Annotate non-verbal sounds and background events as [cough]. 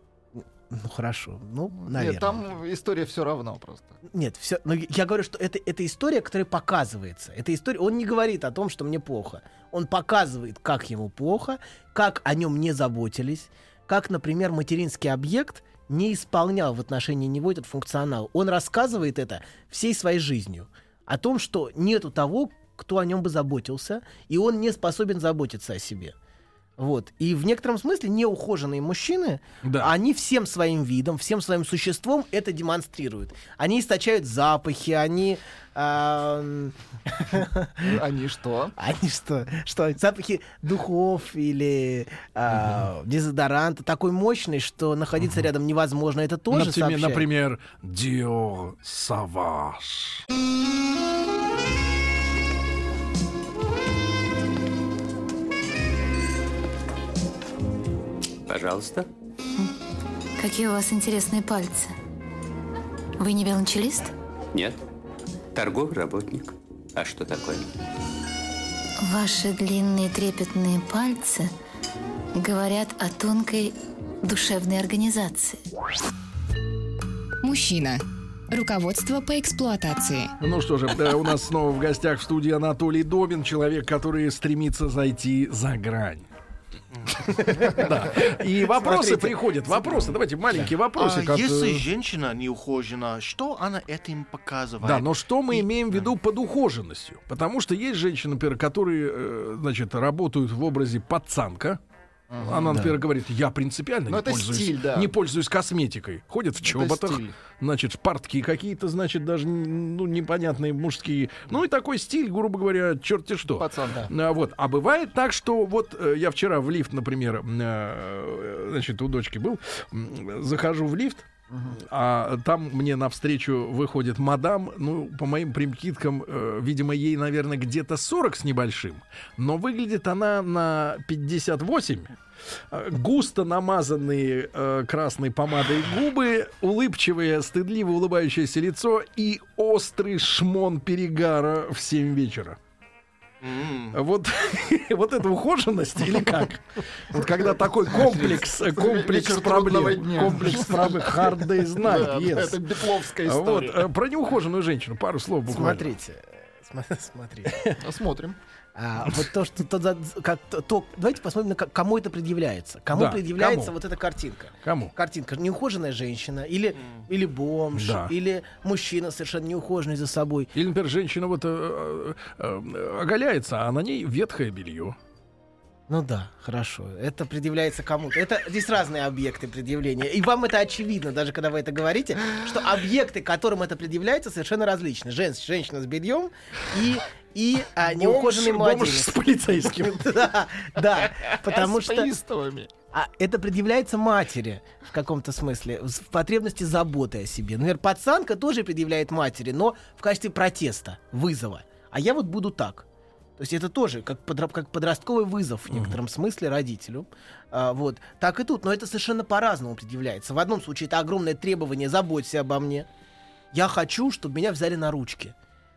Ну хорошо, ну, наверное. Нет, там история все равно просто. Нет, все. Но я говорю, что это, это история, которая показывается. Это история. Он не говорит о том, что мне плохо. Он показывает, как ему плохо, как о нем не заботились, как, например, материнский объект не исполнял в отношении него этот функционал. Он рассказывает это всей своей жизнью. О том, что нету того, кто о нем бы заботился, и он не способен заботиться о себе. Вот. И в некотором смысле неухоженные мужчины, они всем своим видом, всем своим существом это демонстрируют. Они источают запахи, они... эм, Они что? Они что? Что? Запахи духов или а, дезодоранта такой мощный, что находиться рядом невозможно. Это тоже например, сообщает. например, Dior Savage. Пожалуйста. Какие у вас интересные пальцы. Вы не велончелист? Нет. Торговый работник. А что такое? Ваши длинные трепетные пальцы говорят о тонкой душевной организации. Мужчина. Руководство по эксплуатации. Ну что же, э, у нас снова в гостях в студии Анатолий Добин, человек, который стремится зайти за [laughs] грань. Да. И вопросы Смотрите. приходят, вопросы. Давайте маленькие вопросы. А как, э, если женщина не ухожена, что она этим показывает? Да, но что мы имеем в виду под ухоженностью? Потому что есть женщины, например, которые, э, значит, работают в образе пацанка. Она, да. например, говорит, я принципиально Ну, не, это пользуюсь, стиль, да. не пользуюсь косметикой. Ходит в чоботах, стиль. значит, в портки какие-то, значит, даже ну, непонятные мужские. Ну и такой стиль, грубо говоря, черти что. Пацан, да. А, вот. а бывает так, что вот э, я вчера в лифт, например, м, э, значит, у дочки был, м, захожу в лифт, а там мне навстречу выходит мадам, ну, по моим примкиткам, э, видимо, ей, наверное, где-то 40 с небольшим, но выглядит она на 58. Э, Густо намазанные э, красной помадой губы, улыбчивое, стыдливо улыбающееся лицо и острый шмон перегара в 7 вечера. Вот, [laughs] вот это ухоженность или как? Вот когда такой комплекс, э, комплекс Вечер трудного проблем, дня. комплекс проблем, hard days Да, night, yes. Это бетловская Вот, история. э, про неухоженную женщину пару слов буквально. Смотрите. см- Смотрите. э, Смотрим. А, вот то, что то, за- как, то, то- давайте посмотрим, на ка- кому это предъявляется. Кому Да, предъявляется кому? вот эта картинка? Кому? Картинка неухоженная женщина или или бомж Да. или мужчина совершенно неухоженный за собой. Или, например, женщина вот э, э, э, оголяется, а на ней ветхое белье. Ну да, хорошо. Это предъявляется кому-то. Это здесь разные объекты предъявления. И вам это очевидно, даже когда вы это говорите, что объекты, которым это предъявляется, совершенно различны. Жен- женщина с бельем и и а, неухоженный бомж младенец. [laughs] с полицейским. Да, да. Потому С что приставами. А это предъявляется матери в каком-то смысле, в с- в потребности заботы о себе. Например, пацанка тоже предъявляет матери, но в качестве протеста, вызова. А я вот буду так. То есть это тоже как, подра- как подростковый вызов в некотором смысле родителю. А, вот. Так и тут. Но это совершенно по-разному предъявляется. В одном случае это огромное требование «заботься обо мне». Я хочу, чтобы меня взяли на ручки.